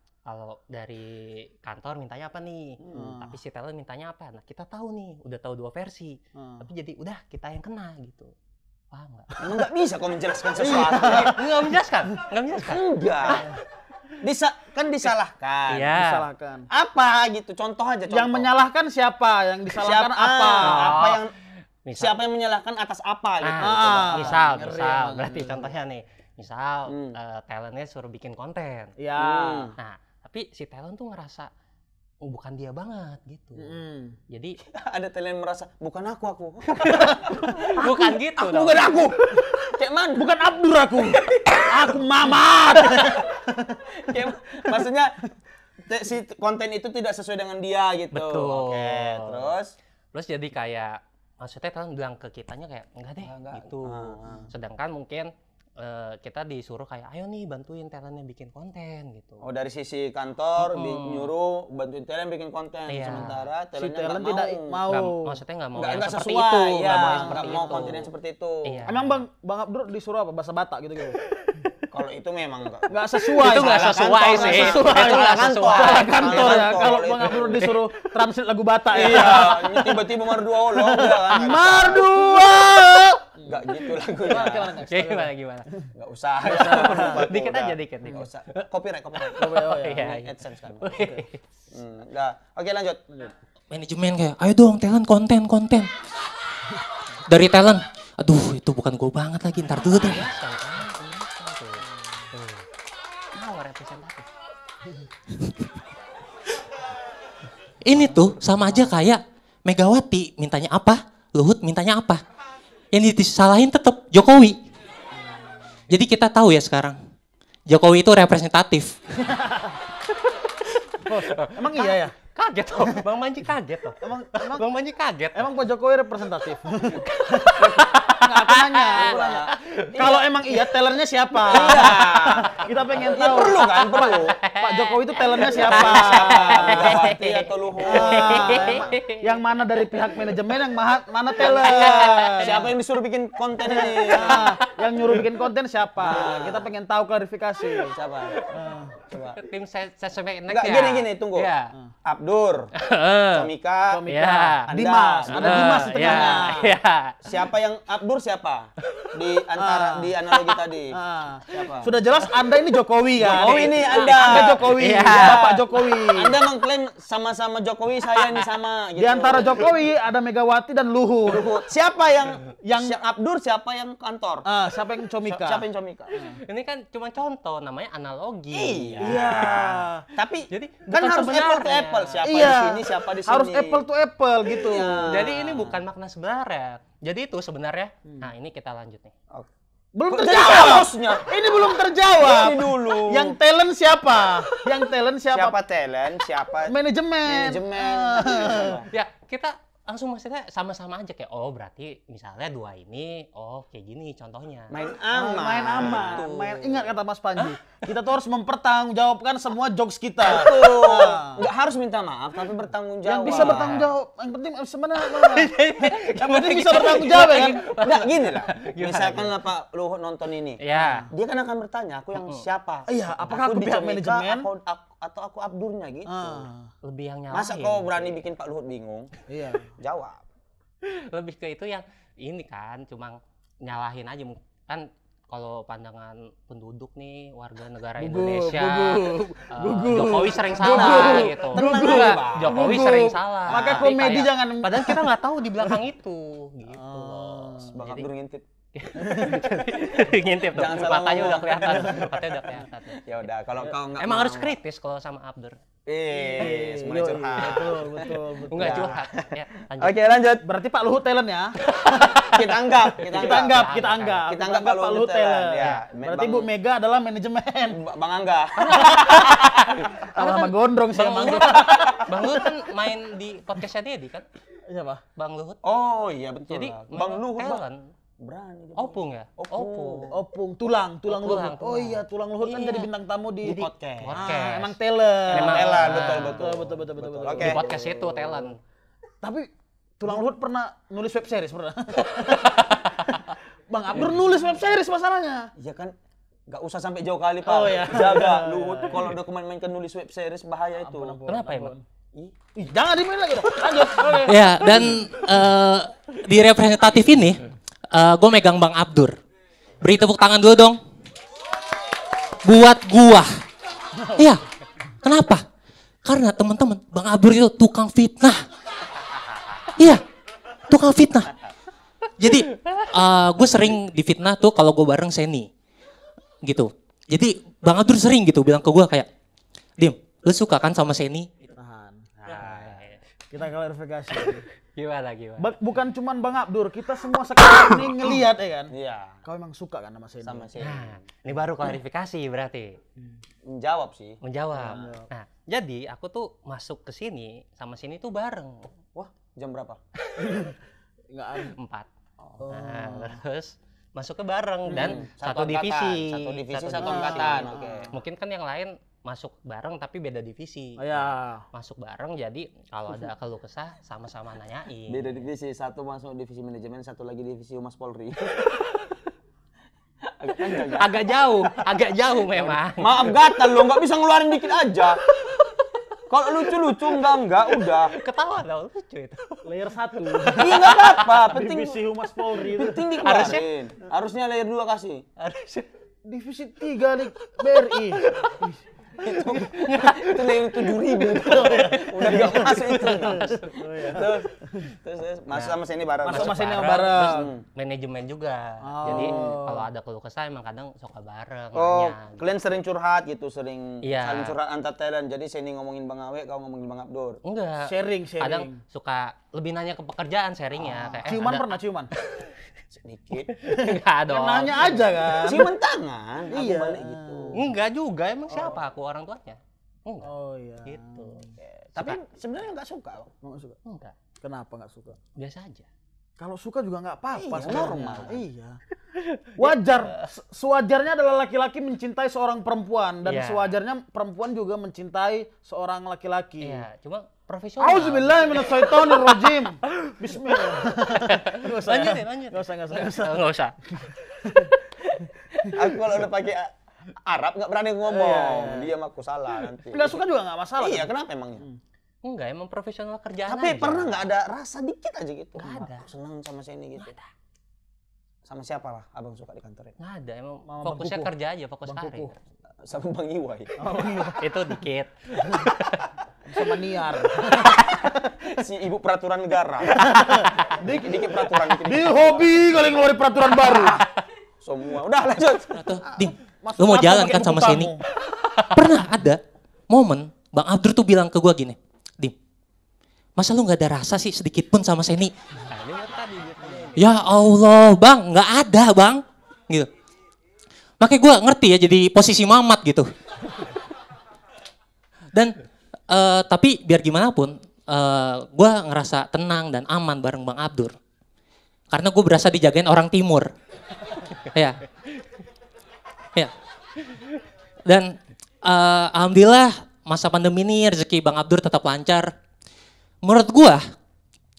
kalau dari kantor mintanya apa nih, Hmm. tapi si talent mintanya apa. Nah kita tahu nih, udah tahu dua versi. Hmm. Tapi jadi udah kita yang kena gitu. Paham nggak? Emang nggak bisa kau menjelaskan sesuatu. Nggak menjelaskan, nggak menjelaskan. Enggak. Disa kan disalahkan. Iya. Disalahkan. Apa gitu? Contoh aja contoh. Yang menyalahkan siapa? Yang disalahkan Siapa? apa? Apa yang Misal, siapa yang menyalahkan atas apa gitu? Ah, Coba. misal, ngeri misal, emang. berarti contohnya nih, misal Hmm. eh, talentnya suruh bikin konten. Ya. Hmm. Nah, tapi si talent tuh ngerasa oh, bukan dia banget gitu. Mm. Jadi Ada talent merasa bukan aku aku. bukan gitu dong. bukan aku. Kayak mana? Bukan Abdur aku. aku Mamat. Kayak, maksudnya si konten itu tidak sesuai dengan dia gitu. Betul. Oke, terus Terus jadi kayak maksudnya talent bilang ke kitanya kayak enggak deh enggak. gitu. Ah, ah. Sedangkan mungkin eh, kita disuruh kayak ayo nih bantuin talentnya bikin konten gitu. Oh dari sisi kantor di- nyuruh bantuin talent bikin konten Iya. sementara Si talentnya talent nggak tidak mau. mau. Nggak, maksudnya nggak mau Nggak, yang nggak seperti sesuai, itu, ya. nggak mau yang Nggak seperti mau itu. konten yang seperti itu. Iya. Emang Bang Bang Abdur disuruh apa? Bahasa Batak gitu gitu. Kalau itu memang enggak. Enggak sesuai. Itu nggak sesuai kantor, sih. nggak Itu sesuai. nggak Salah sesuai. kantor. Salah kantor ya. Kalau. Bang Abdur disuruh translate lagu Batak ya. Iya, tiba-tiba merdu Allah udah Enggak gitu lagunya. Gimana? Kayak gimana gimana? Enggak usah. Dikit Udah. aja, dikit, dikit. Nggak usah. Copyright, copyright. Oh, ya. Iya, Ini iya. AdSense kan. Hmm, udah. Oke, lanjut. Manajemen kayak, ayo dong talent konten konten. dari talent. Aduh, itu bukan gue banget lagi. Ntar dulu deh. Ini tuh sama aja kayak Megawati mintanya apa, Luhut mintanya apa. Yang disalahin tetap Jokowi. Jadi kita tahu ya sekarang. Jokowi itu representatif. Emang iya ya? Kaget toh, Bang Manji kaget toh. Emang emang Bang Manji kaget. emang Pak Jokowi representatif? Nggak, aku nanya, aku nanya. Kalau emang iya, talentnya siapa? Kita pengen tahu. perlu kan, perlu. Pak Jokowi itu talentnya siapa? Megawati atau Luhut. Ah, emang yang mana dari pihak manajemen, yang mana talent? Siapa yang disuruh bikin konten ini? Ah, yang nyuruh bikin konten siapa? Kita pengen tahu klarifikasi. Siapa? Ah. Coba. Tim Se- Sesame Next Enggak, ya. gini gini, tunggu. Iya. Abdur, Komika, Komika, Ya. Dimas, ada Dimas di tengahnya. Iya. siapa yang Abdur siapa? Di antara di analogi tadi. Ah. Siapa? Sudah jelas Anda ini Jokowi kan? Jokowi nih Anda. Anda Jokowi, Iya. Bapak Jokowi. Anda mengklaim sama-sama Jokowi, saya ini sama gitu. Di antara Jokowi ada Megawati dan Luhut. Luhut. Siapa yang yang Yang- Abdur, siapa yang kantor? Ah, siapa yang Comika? Siapa yang Comika? Ini kan cuma contoh, namanya analogi. Iya. Iya. Tapi Jadi, kan harus apple to apple. Siapa iya. di sini, siapa di sini. Harus apple to apple gitu. Jadi ini bukan makna sebenarnya. Jadi itu sebenarnya. Nah, ini kita lanjut nih. Belum Kok terjawab. Ini belum terjawab. Ini dulu. Yang talent siapa? Yang talent siapa? Siapa talent, siapa Manajemen. manajemen. Ah. Ya, kita langsung maksudnya sama-sama aja kayak oh berarti misalnya dua ini oh kayak gini contohnya. Main Ah, aman. main aman. Betul. Main ingat kata Mas Panji. Kita tuh harus mempertanggungjawabkan semua jokes kita. Betul. Ah. Nggak harus minta maaf, tapi bertanggung jawab. Yang bisa bertanggung jawab. Yang penting sebenarnya yang penting bisa bertanggung jawab ya kan? Enggak gini lah. Gimana, Misalkan lah Pak Luhut nonton ini. Ya. Dia kan akan bertanya, aku yang siapa? Iya, apakah aku di pihak manajemen? Aku, aku- atau aku Abdurnya gitu. Ah, Lebih yang nyalahin. Masa kau berani bikin Pak Luhut bingung? iya. Jawab. Lebih ke itu yang ini kan cuma nyalahin aja kan kalau pandangan penduduk nih warga negara Gugup, Indonesia gugup, gugup. Jokowi sering salah Gugup. gitu. Tenang Bang. Jokowi Gugup. sering salah. Maka komedi kayak- jangan- Padahal kita nggak tahu di belakang itu gitu. Oh. loh. Bang Abdur ngintip. ngintip tuh. Jangan salah Matanya udah kelihatan. Matanya udah kelihatan. Ya udah, kalau kau nggak Emang mau- harus kritis kalau sama Abdur. Eh, semuanya curhat. Betul, betul, betul. Enggak Ya. curhat. Ya, lanjut. Oke, lanjut. Berarti Pak Luhut talent ya? Kita anggap, kita Kita anggap, kita anggap. Kita anggap Pak Luhut talent, ya. Berarti Bang- Bu Mega adalah manajemen. Ba- Bang Angga. Sama sama gondrong sih Bang. Luhut, Bang Luhut kan main di podcastnya Dedi kan? Siapa? Bang Luhut. Oh iya betul. Jadi. Bang Luhut talent. Berani. dia. Opung ya? Opung. Opung. Opung, tulang, tulang, Oh, tulang, Luhut. Oh iya, tulang Luhut kan Iya. jadi bintang tamu di, Di podcast. podcast. Ah, emang talent. Emang Talent, Ah. betul betul. Betul, betul, betul, betul. Di podcast itu talent. Tapi tulang Luhut pernah nulis web series pernah. Bang Abdur nulis web series masalahnya. Iya kan Gak usah sampai jauh kali Pak. Oh, iya. Jaga Luhut kalau dokumen main kan nulis web series bahaya itu. Kenapa emang? Ih, Ih, jangan dimain lagi dong. Lanjut. Ya, dan eh, di representatif ini gue megang Bang Abdur. Beri tepuk tangan dulu dong. Buat gua. Iya. Kenapa? Karena teman-teman, Bang Abdur itu tukang fitnah. Iya. Tukang fitnah. Jadi gue sering difitnah tuh kalau gue bareng Seni. Gitu. Jadi Bang Abdur sering gitu bilang ke gue kayak, Dim, lu suka kan sama Seni? Kita klarifikasi. Gimana gimana? Ba- bukan cuman Bang Abdur, kita semua sekarang ini ngelihat ya kan. Iya. Kau emang suka kan sama Seni? Sama sih. Nah, ini baru klarifikasi berarti. Menjawab sih. Menjawab. Nah, jadi aku tuh masuk ke sini sama sini tuh bareng. Wah, jam berapa? Enggak ada. Empat. Nah, terus masuk ke bareng dan Satu satu, divisi. satu divisi, satu divisi. angkatan, oke. Mungkin kan yang lain masuk bareng tapi beda divisi. Oh, ya. Masuk bareng jadi kalau ada keluh kesah sama-sama nanyain. Beda divisi, satu masuk divisi manajemen, satu lagi divisi Humas Polri. Agak panjang ya. Agak jauh, agak jauh memang. Maaf gatal lo, nggak bisa ngeluarin dikit aja. Kalau lucu-lucu enggak enggak udah. Ketawa dong, lucu itu. Layer 1. Iya enggak apa-apa, penting Divisi Humas Polri itu. penting dikeluarin. Harusnya layer 2 kasih. Harusnya Divisi 3 nih BRI. itu itu nilai tujuh ribu udah gak masuk itu terus terus masuk sama sini bareng Masuk sama sini bareng, bareng. terus manajemen juga. Jadi kalau ada keluh kesah emang kadang suka bareng. Oh, nanya. kalian sering curhat gitu, sering Iya. saling curhat antar talent. Jadi sini ngomongin Bang Awe, kau ngomongin Bang Abdur. Enggak. Sharing, sharing. Kadang suka lebih nanya ke pekerjaan sharingnya. Kayak, eh, Ciuman ada- pernah ciuman? Sedikit. Enggak dong. Nanya aja kan. Ciuman tangan, aku Iya. balik gitu. Enggak juga, emang siapa aku orang tuanya? Enggak. Oh iya. Gitu. Tapi sebenarnya nggak suka. Bang. Nggak suka. Enggak. Kenapa nggak suka? Biasa aja. Kalau suka juga nggak apa-apa Iya, normal. Iya. Wajar. Se- Sewajarnya adalah laki-laki mencintai seorang perempuan dan Iya. sewajarnya perempuan juga mencintai seorang laki-laki. Iya, cuma profesional. Auzubillahi minasyaitonirrajim. Bismillah. Nggak usah. Lanjutin, lanjutin. Nggak usah, nggak usah, nggak usah. Enggak usah. Aku kalau udah pakai Arab nggak berani ngomong. Dia aku salah nanti. Nggak suka juga nggak masalah. Iya, kan? kenapa emangnya? Enggak, emang profesional kerjaan Tapi aja. pernah nggak ada rasa dikit aja gitu? Nggak ada. Aku senang sama sini gitu. Sama siapa lah abang suka di kantor ini? Nggak ada, emang Mama fokusnya Bang Kuku. kerja aja, fokus Bang karir. Sama Bang Iwai. Itu dikit. Sama niar. si ibu peraturan negara. dikit dikit peraturan dikit. Di hobi kali ngeluarin peraturan baru. Semua. Udah lanjut. Atau, Dim, Mas, lu mau jalan kan sama? Seni? Pernah ada momen Bang Abdur tuh bilang ke gua gini, Dim, masa lu nggak ada rasa sih sedikit pun sama Seni? Ya Allah, Bang, nggak ada, Bang. Gitu. Makanya gua ngerti ya jadi posisi mamat gitu. Dan eh, tapi biar gimana pun, eh, gua ngerasa tenang dan aman bareng Bang Abdur. Karena gue berasa dijagain orang timur. ya. Ya. Dan eh, alhamdulillah masa pandemi ini rezeki Bang Abdur tetap lancar. Menurut gua